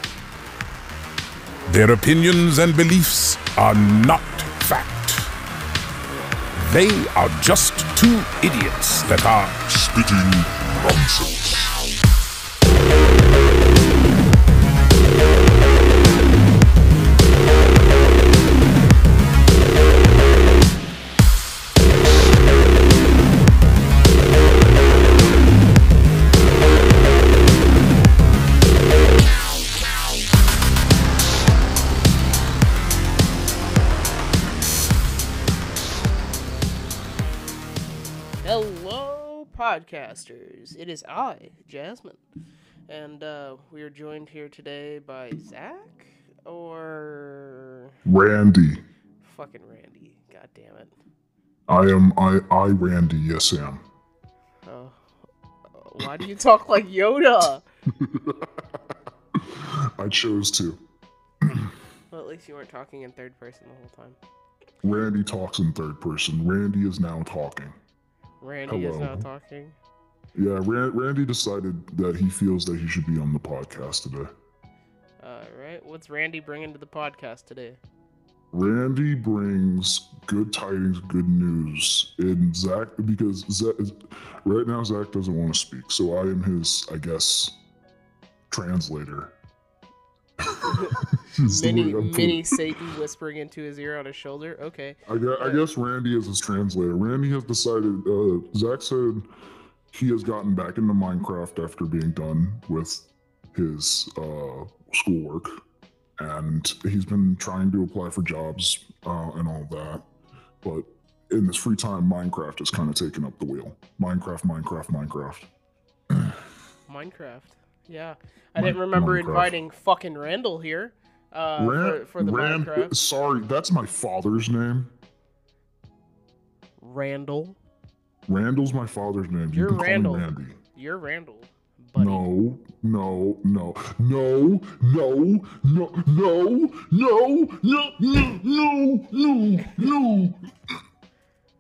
Their opinions and beliefs are not fact. They are just two idiots that are spitting nonsense. Podcasters. It is I, Jasmine, and uh, we are joined here today by Zach or Randy. fucking Randy. God damn it. I am I I Randy, yes I am. Oh, why do you talk like Yoda? I chose to. Well, at least you weren't talking in third person the whole time. Randy talks in third person. Randy is now talking. Randy is not talking. Yeah, Ran- Randy decided that he feels that he should be on the podcast today. All right, what's Randy bringing to the podcast today? Randy brings good tidings, good news. And Zach, because Zach, right now Zach doesn't want to speak, so I am his, I guess, translator. Mini, mini Satan whispering into his ear on his shoulder. Okay. I guess, I guess Randy is his translator. Randy has decided. Uh, Zach said he has gotten back into Minecraft after being done with his uh, schoolwork, and he's been trying to apply for jobs uh, and all that. But in his free time, Minecraft has kind of taken up the wheel. Minecraft, Minecraft, Minecraft. Minecraft. Yeah, I Min- didn't remember Minecraft. inviting fucking Randall here uh, Ran- for, for the Ran- Minecraft. Sorry, that's my father's name. Randall, Randall's my father's name. You You're me Randall. Randy. you're Randall, buddy. No, no, no, no, no, no, no, no, no, no, no, no, no.